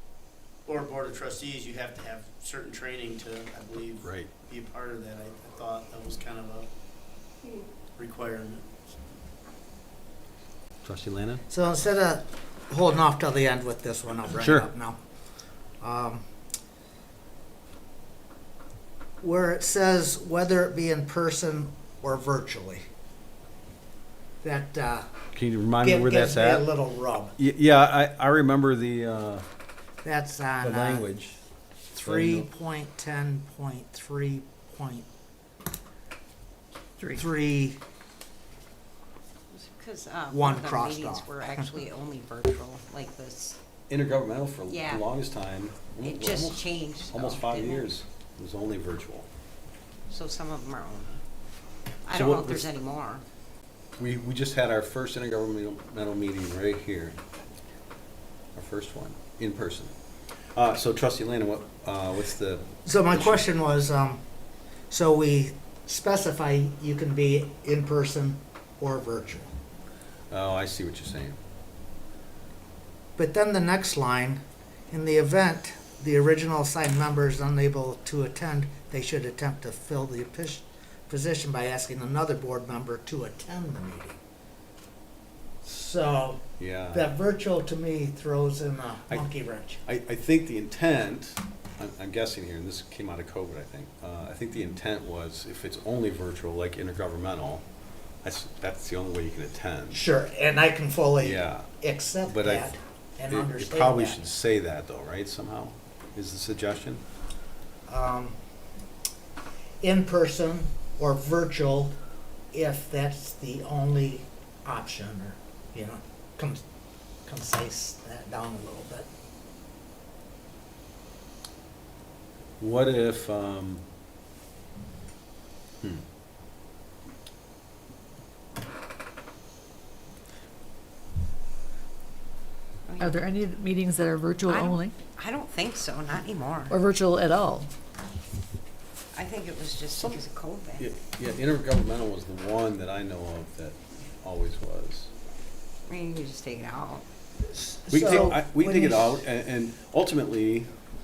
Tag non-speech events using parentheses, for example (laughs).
Or Board of Trustees, you have to have certain training to, I believe, Right. be a part of that. I, I thought that was kind of a requirement. Trustee Lana? So instead of holding off till the end with this one, I'll bring Sure. it up now. Um, where it says whether it be in person or virtually, that uh, Can you remind me give- where gives that's me a at? little rub. Y- Yeah, I, I remember the, uh, That's the Uh-huh. on uh, language. three point ten point three point Three. three. Because uh, One one of the crossed meetings off. (laughs) were actually only virtual, like this. Intergovernmental for the Yeah. longest time. It almost- just changed. though, Almost five didn't it? years. It was only virtual. So some of them are only. I So don't what know if was- there's any more. We, we just had our first intergovernmental meeting right here. Our first one, in person. Uh, so trustee Lana, what, uh, what's the, So my question was, um, so we specify you can be in person or virtual. oh, I see what you're saying. But then the next line, in the event the original assigned member is unable to attend, they should attempt to fill the pos- position by asking another board member to attend the meeting. So Yeah. that virtual to me throws in a I- monkey wrench. I, I think the intent, I'm, I'm guessing here, and this came out of COVID, I think. Uh, I think the intent was if it's only virtual, like intergovernmental, that's, that's the only way you can attend. Sure, and I can fully Yeah. accept But I- that and You- understand You probably that. should say that though, right, somehow, is the suggestion? um, in person or virtual if that's the only option or, you know, con- concise that down a little bit. What if, um, hmm. I Are mean, there any meetings that are virtual I don't- only I don't think so, not anymore. or virtual at all? I think it was just because of Yeah, COVID. yeah, intergovernmental was the one that I know of that always was. I mean, you just take it out. We can So, take, I- we can when take it you- out, and, and ultimately,